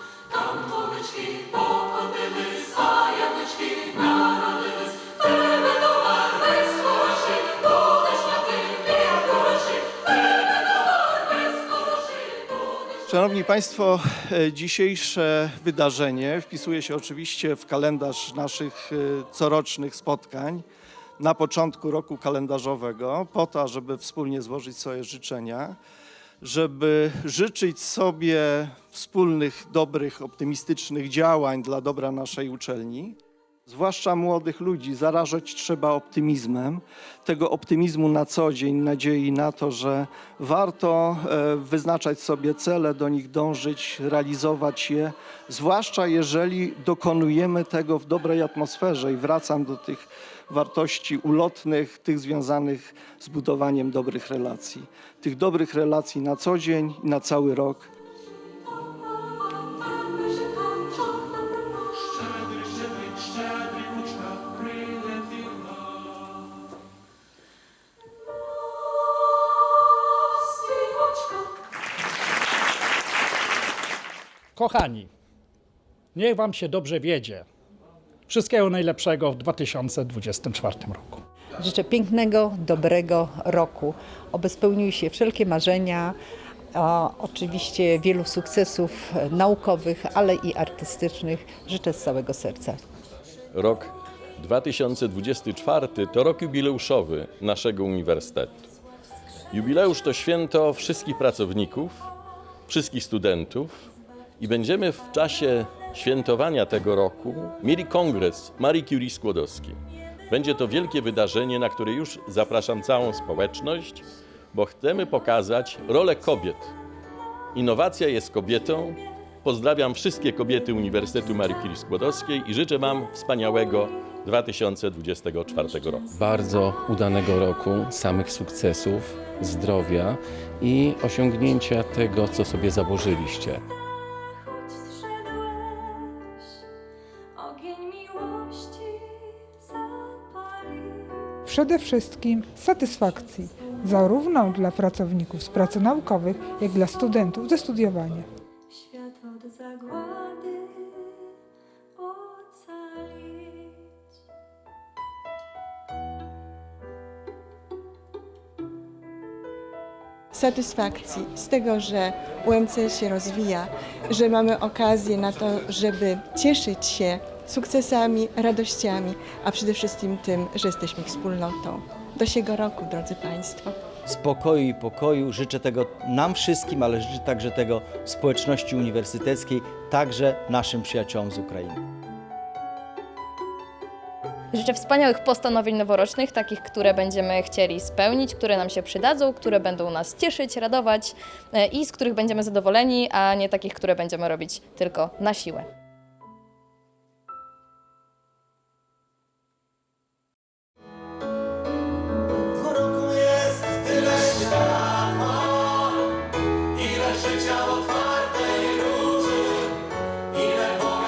Szanowni Państwo, e, dzisiejsze wydarzenie wpisuje się oczywiście w kalendarz naszych e, corocznych spotkań na początku roku kalendarzowego, po to, żeby wspólnie złożyć sobie życzenia, żeby życzyć sobie wspólnych, dobrych, optymistycznych działań dla dobra naszej uczelni. Zwłaszcza młodych ludzi zarażać trzeba optymizmem, tego optymizmu na co dzień, nadziei na to, że warto e, wyznaczać sobie cele, do nich dążyć, realizować je, zwłaszcza jeżeli dokonujemy tego w dobrej atmosferze. I wracam do tych wartości ulotnych, tych związanych z budowaniem dobrych relacji. Tych dobrych relacji na co dzień i na cały rok. Kochani, niech Wam się dobrze wiedzie. Wszystkiego najlepszego w 2024 roku. Życzę pięknego, dobrego roku, oby spełniły się wszelkie marzenia, a oczywiście wielu sukcesów naukowych, ale i artystycznych. Życzę z całego serca. Rok 2024 to rok jubileuszowy naszego uniwersytetu. Jubileusz to święto wszystkich pracowników, wszystkich studentów i będziemy w czasie świętowania tego roku mieli kongres Marii Curie Skłodowskiej. Będzie to wielkie wydarzenie, na które już zapraszam całą społeczność, bo chcemy pokazać rolę kobiet. Innowacja jest kobietą. Pozdrawiam wszystkie kobiety Uniwersytetu Marii Curie Skłodowskiej i życzę Wam wspaniałego 2024 roku. bardzo udanego roku, samych sukcesów, zdrowia i osiągnięcia tego, co sobie założyliście. Przede wszystkim satysfakcji, zarówno dla pracowników z pracy naukowych, jak i dla studentów ze studiowania. Świat od zagłady ocalić. satysfakcji z tego, że UMC się rozwija, że mamy okazję na to, żeby cieszyć się sukcesami, radościami, a przede wszystkim tym, że jesteśmy wspólnotą. Do siego roku, drodzy Państwo. spokoju i pokoju. Życzę tego nam wszystkim, ale życzę także tego społeczności uniwersyteckiej, także naszym przyjaciołom z Ukrainy. Życzę wspaniałych postanowień noworocznych, takich, które będziemy chcieli spełnić, które nam się przydadzą, które będą nas cieszyć, radować e, i z których będziemy zadowoleni, a nie takich, które będziemy robić tylko na siłę.